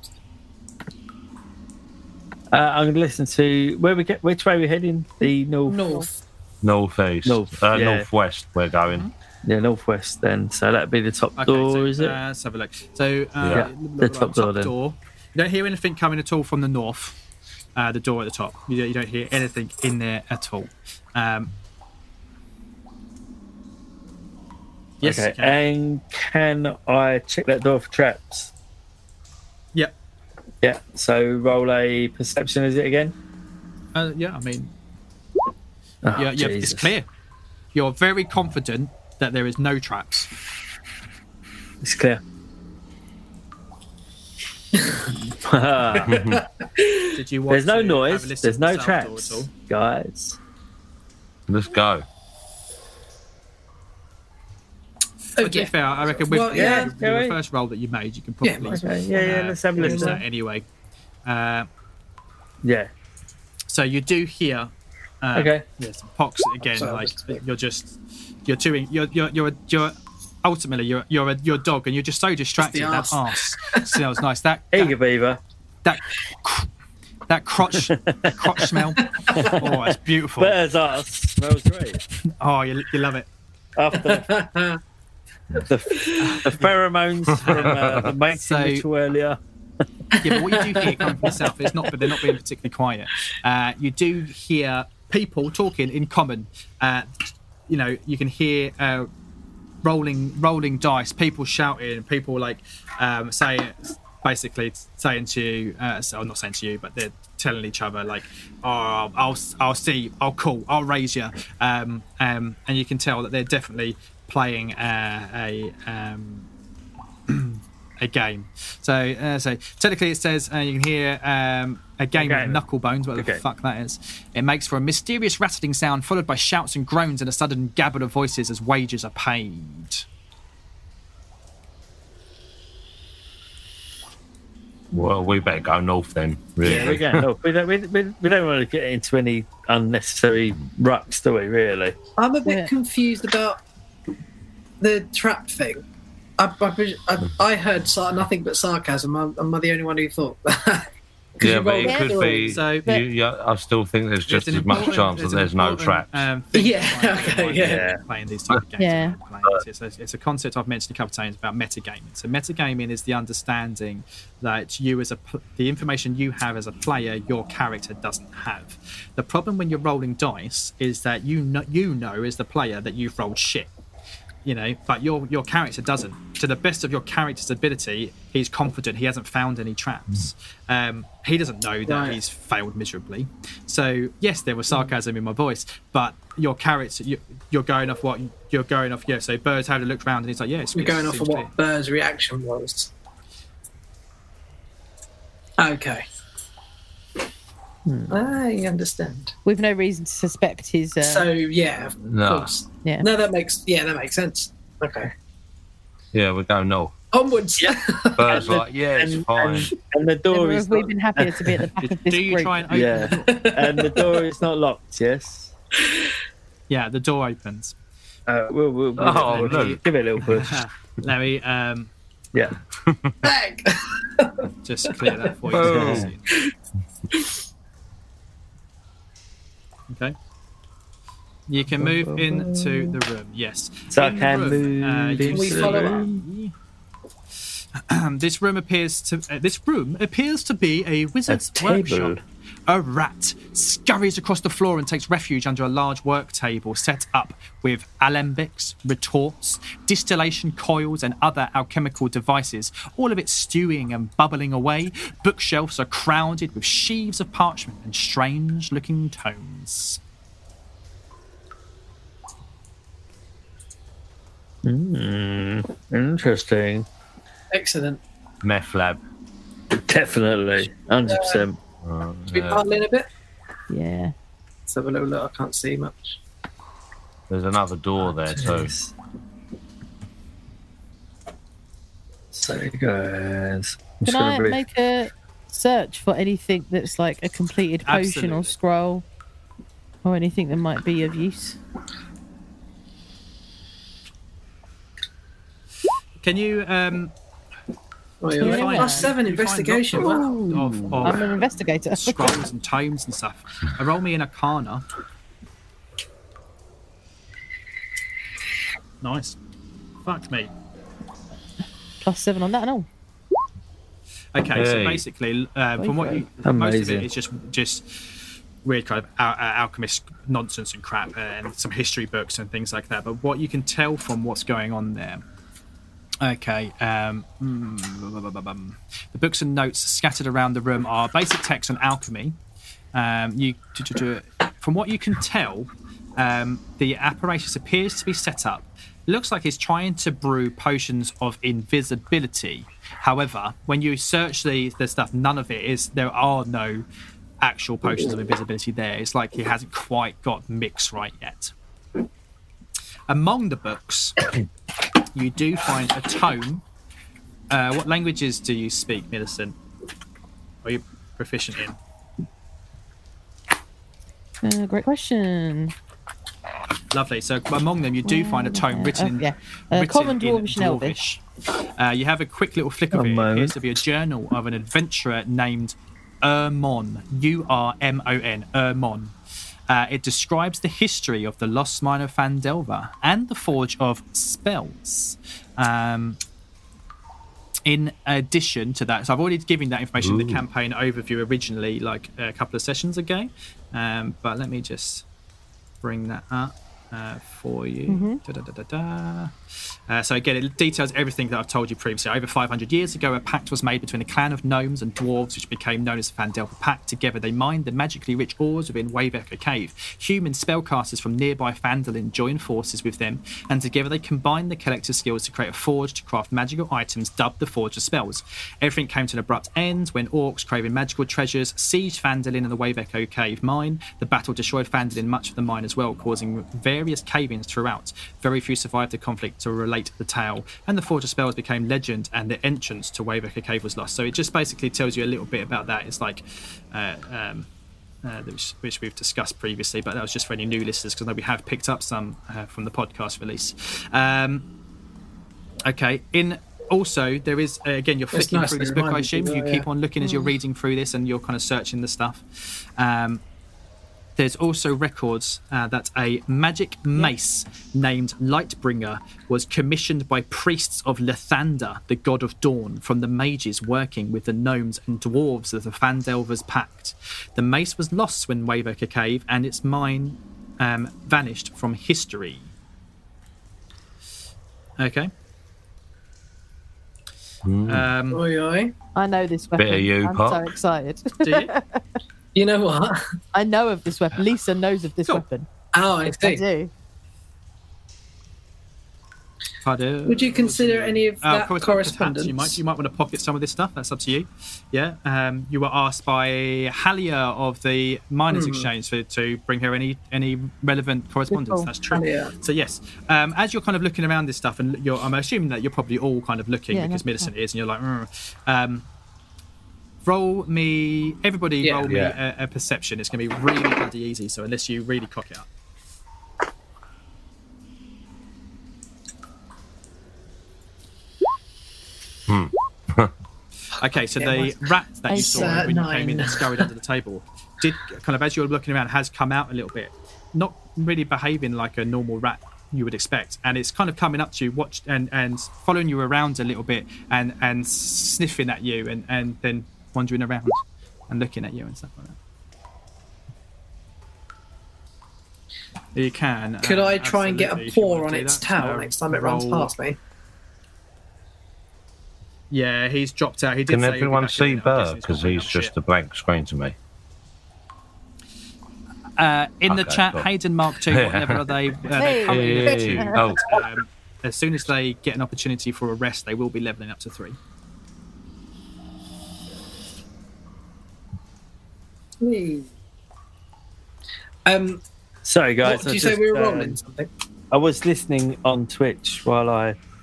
Uh, I'm going to listen to where we get. Which way we heading? The north. North. Northeast, North, uh, yeah. northwest. We're going. Yeah, northwest. Then, so that'd be the top Okay, door, so, is it? Uh, let's have a look. So, uh, Yeah. The top door then. You don't hear anything coming at all from the north. Uh, the door at the top. You don't, you don't hear anything in there at all. Um, yes. okay. you can. And can I check that door for traps? Yep. Yeah. So roll a perception. Is it again? Uh, yeah. I mean, Oh, yeah, yeah, it's Jesus. clear. You're very confident that there is no traps. It's clear. There's Did you want? no to have noise. a listen There's to the no sound traps, door at all? guys. Let's go. Oh, But to be yeah. fair, I reckon with, Well, yeah, with yeah, the right. first roll that you made, you can Yeah, probably Okay. Yeah, yeah. uh, Let's have a use that listen. anyway. Uh, Yeah. so you do hear. Uh, Okay. Yes, pox again. Sorry, I like was just- you're just you're doing you're you're you're, you're ultimately you're you're a your dog and you're just so distracted that arse. arse smells nice that Eager that, beaver. that That crotch, crotch smell. Oh, it's beautiful. But as us, that was great. Oh, you, you love it. After the, the, the pheromones from uh, the mating So- ritual earlier. Yeah, but what you do hear coming from the south is not, but they're not being particularly quiet. Uh, you do hear people talking in common. Uh, you know, you can hear uh, rolling, rolling dice, people shouting, people like um, saying, basically saying to you, uh, so not saying to you, but they're telling each other like, "Oh, I'll, I'll see, I'll call, I'll raise you," um, um, and you can tell that they're definitely playing uh, a. Um, a game. So, uh, so technically, it says uh, you can hear um, a game of game. knuckle bones, whatever the Okay. fuck that is. It makes for a mysterious rattling sound, followed by shouts and groans and a sudden gabble of voices as wages are paid. Well, we better go north then. Really. Yeah, again, look, we don't, we, we, we don't want to get into any unnecessary rucks, do we, really? I'm a bit Yeah. confused about the trap thing. I, I, pres- I, I heard sar- nothing but sarcasm. I'm, am I the only one who thought that? Yeah, you but rolled it could be. earlier. So- you, yeah, I still think there's just It's an as much important- chance that it's an there's no important, traps. um, thing Yeah, to find out okay, why yeah. people Playing these type of games. Yeah. It's, a, it's a concept I've mentioned a couple of times about metagaming. So metagaming is the understanding that you as a pl- the information you have as a player, your character doesn't have. The problem when you're rolling dice is that you know, you know as the player that you've rolled shit. You know, but your your character doesn't. To the best of your character's ability, he's confident. He hasn't found any traps. Um, he doesn't know that Right. he's failed miserably. So yes, there was sarcasm in my voice, but your character, you, you're going off what you're going off. Yeah. So Burr's had a look round and he's like, yeah, it's We're going it off of seems what Burr's reaction was. Okay. I understand. We've no reason to suspect his. Uh, So yeah, of No. course. yeah. No, that makes yeah, that makes sense. Okay. uh, Yeah, we're going north. Onwards. Bird's like, yeah, it's and, fine. And, and the door Never is have we not, been happier to be at the back of to be. this Do you group. try and open yeah, the door? and the door is not locked. Yes. Yeah, the door opens. Uh, we'll, we'll, we'll Oh, give it- no. give it a little push. Let me um, yeah. Back. just clear that for you. Oh. Okay. You can move into the room. Yes. So I In the can room, uh, move you into We see- the follow room. Um, this room appears to uh, this room appears to be a A wizard's table. workshop. A rat scurries across the floor and takes refuge under a large work table set up with alembics, retorts, distillation coils, and other alchemical devices, all of it stewing and bubbling away. Bookshelves are crowded with sheaves of parchment and strange looking tomes. Hmm, Interesting. Excellent. Meth lab. Definitely, hundred percent. Uh, Should we paddle in a bit? Yeah. Let's have a little look. I can't see much. There's another Oh, door there too. So guys, I'm just Can I gonna read. make a search for anything that's like a completed potion Absolutely. or scroll or anything that might be of use? Can you um, Oh, you yeah. find- Plus seven you find investigation. lots Wow. of- of- of- I'm an investigator. scrolls and tomes and stuff. Uh, roll me in Arcana. Nice. Fuck me. Plus seven on that and all. Okay, so Hey. basically, uh, from what you, most of Amazing. it is just just weird kind of al- uh, alchemist nonsense and crap, uh, and some history books and things like that. But what you can tell from what's going on there. Okay. Um, mm, bum, bum, bum, bum. the books and notes scattered around the room are basic texts on alchemy. Um, you, to, to, to, from what you can tell, um, the apparatus appears to be set up. Looks like it's trying to brew potions of invisibility. However, when you search the, the stuff, none of it is. There are no actual potions of invisibility there. It's like it hasn't quite got mixed right yet. Among the books, you do find a tome. Uh, what languages do you speak, Millicent? Are you proficient in? Uh, great question. Lovely. So among them, you do find a tome written in yeah. Uh, written common in dwarvish and elvish. Dwarvish. Uh, you have a quick little flick of A it. It appears moment. to be a journal of an adventurer named Ermon. U R M O N. Ermon. Uh, it describes the history of the lost mine of Fandelva and the forge of spells. Um, in addition to that, so I've already given that information in the campaign overview originally, like a couple of sessions ago. Um, but let me just bring that up uh, for you. Da, da, da, da, da. Uh, so again, it details everything that I've told you previously. Over 500 years ago, a pact was made between a clan of gnomes and dwarves, which became known as the Fandelva Pact. Together, they mined the magically rich ores within Wavecker Cave. Human spellcasters from nearby Phandalin join forces with them, and together they combine their collective skills to create a forge to craft magical items dubbed the Forge of Spells. Everything came to an abrupt end when orcs, craving magical treasures, sieged Phandalin and the Waveco Cave mine. The battle destroyed Phandalin much of the mine as well, causing various cave-ins throughout. Very few survived the conflict to relate the tale, and the Forge of Spells became legend, and the entrance to Waveco Cave was lost. So it just basically tells you a little bit about that. It's like. Uh, um, uh, which, which we've discussed previously, but that was just for any new listeners because I know we have picked up some uh, from the podcast release. Um, Okay. In also, there is uh, again you're That's flicking nice, through they this book. I remind assume you, you yeah, Mm. keep yeah. on looking as you're reading through this, and you're kind of searching the stuff. Um, there's also records uh, that a magic mace named Lightbringer was commissioned by priests of Lethander, the god of dawn, from the mages working with the gnomes and dwarves of the Fandelver's pact. The mace was lost when Waveker Cave and its mine um, vanished from history. Okay. hmm. Um, Oi, oi. I know this weapon. you, I'm Pop. so excited. do you? You know what? I know of this weapon. Lisa knows of this Cool. weapon. Oh, I I see. do. Pardon. Would you consider any of Uh, that probably correspondence? perhaps You might, you might want to pocket some of this stuff. That's up to you. Yeah. Um, you were asked by Halia of the Miners Hmm. Exchange for, to bring her any any relevant correspondence. Cool. That's true. Oh, Halia. So yes, um, as you're kind of looking around this stuff, and you're, I'm assuming that you're probably all kind of looking Yeah, because that's Millicent is, and you're like, "Mm." um, roll me, everybody, Yeah. roll me Yeah. a, a perception. It's going to be really bloody easy. So unless you really cock it up. Okay, so Yeah, the rat that you It's, saw uh, when you came in nine. that scurried under the table did kind of as you were looking around has come out a little bit, not really behaving like a normal rat you would expect, and it's kind of coming up to you, watch and and following you around a little bit, and and sniffing at you, and and then wandering around and looking at you and stuff like that. You can. Could uh, I try and get absolutely, a if you paw wanna on do its that. tail Uh, next time it runs roll- past me? Yeah, he's dropped out. He did. Can say he'd be back everyone in a see minute. I'm Burr? guessing Because probably he's not just shit. a blank screen to me. Uh, in the Okay, chat, cool. Hayden Mark II, whatever are they, uh, they're currently level Hey. two. Oh. Um, as soon as they get an opportunity for a rest, they will be leveling up to three. Hmm. Um, Sorry, guys. what did I you say just, we were um, uh, rolling something? I was listening on Twitch while I